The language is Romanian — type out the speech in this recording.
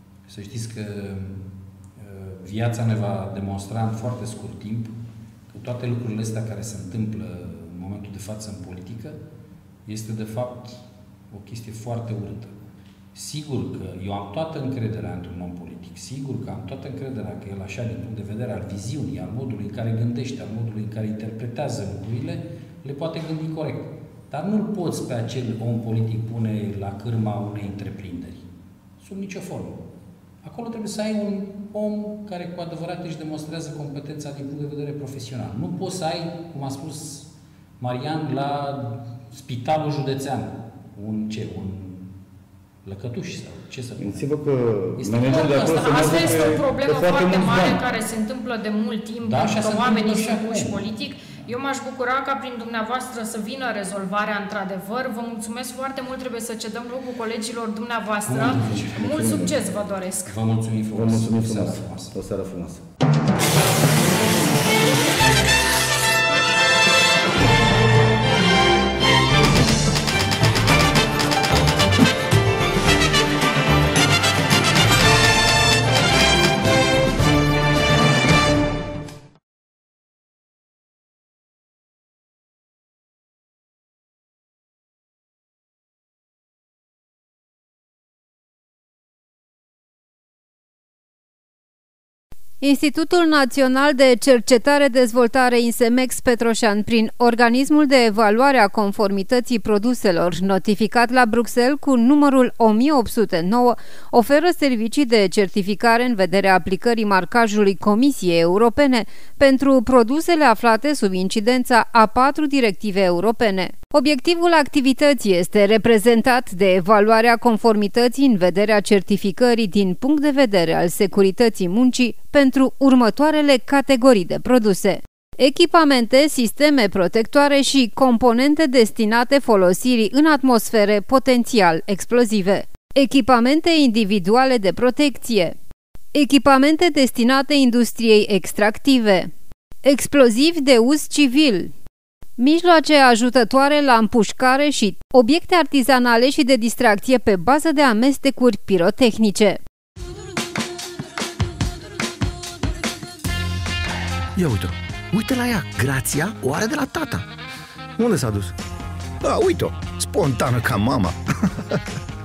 Să știți că uh, viața ne va demonstra în foarte scurt timp toate lucrurile astea care se întâmplă în momentul de față în politică este de fapt o chestie foarte urâtă. Sigur că eu am toată încrederea într-un om politic, sigur că am toată încrederea că el așa, din punct de vedere al viziunii, al modului în care gândește, al modului în care interpretează lucrurile, le poate gândi corect. Dar nu-l poți pe acel om politic pune la cârma unei întreprinderi. Sub nicio formă. Acolo trebuie să ai un om care cu adevărat își demonstrează competența din punct de vedere profesional. Nu poți să ai, cum a spus Marian, la spitalul județean un ce? Un lăcătuș sau ce să Gândiți-vă că este managerul de acolo Asta este o problemă foarte, foarte mare bani. care se întâmplă de mult timp, da, că oamenii sunt puși politic. Eu m-aș bucura ca prin dumneavoastră să vină rezolvarea într-adevăr. Vă mulțumesc foarte mult, trebuie să cedăm locul colegilor dumneavoastră. Mult, mult succes vă doresc! Vă mulțumim frumos! Vă mulțumim frumos! O seară frumoasă! Institutul Național de Cercetare Dezvoltare Insemex Petroșan, prin organismul de evaluare a conformității produselor, notificat la Bruxelles cu numărul 1809, oferă servicii de certificare în vederea aplicării marcajului Comisiei Europene pentru produsele aflate sub incidența a patru directive europene. Obiectivul activității este reprezentat de evaluarea conformității în vederea certificării din punct de vedere al securității muncii pentru următoarele categorii de produse. Echipamente, sisteme protectoare și componente destinate folosirii în atmosfere potențial explozive. Echipamente individuale de protecție. Echipamente destinate industriei extractive. Explozivi de uz civil, mijloace ajutătoare la împușcare și obiecte artizanale și de distracție pe bază de amestecuri pirotehnice. Ia uite Uite la ea, Grația o are de la tata. Unde s-a dus? A, uite-o, spontană ca mama.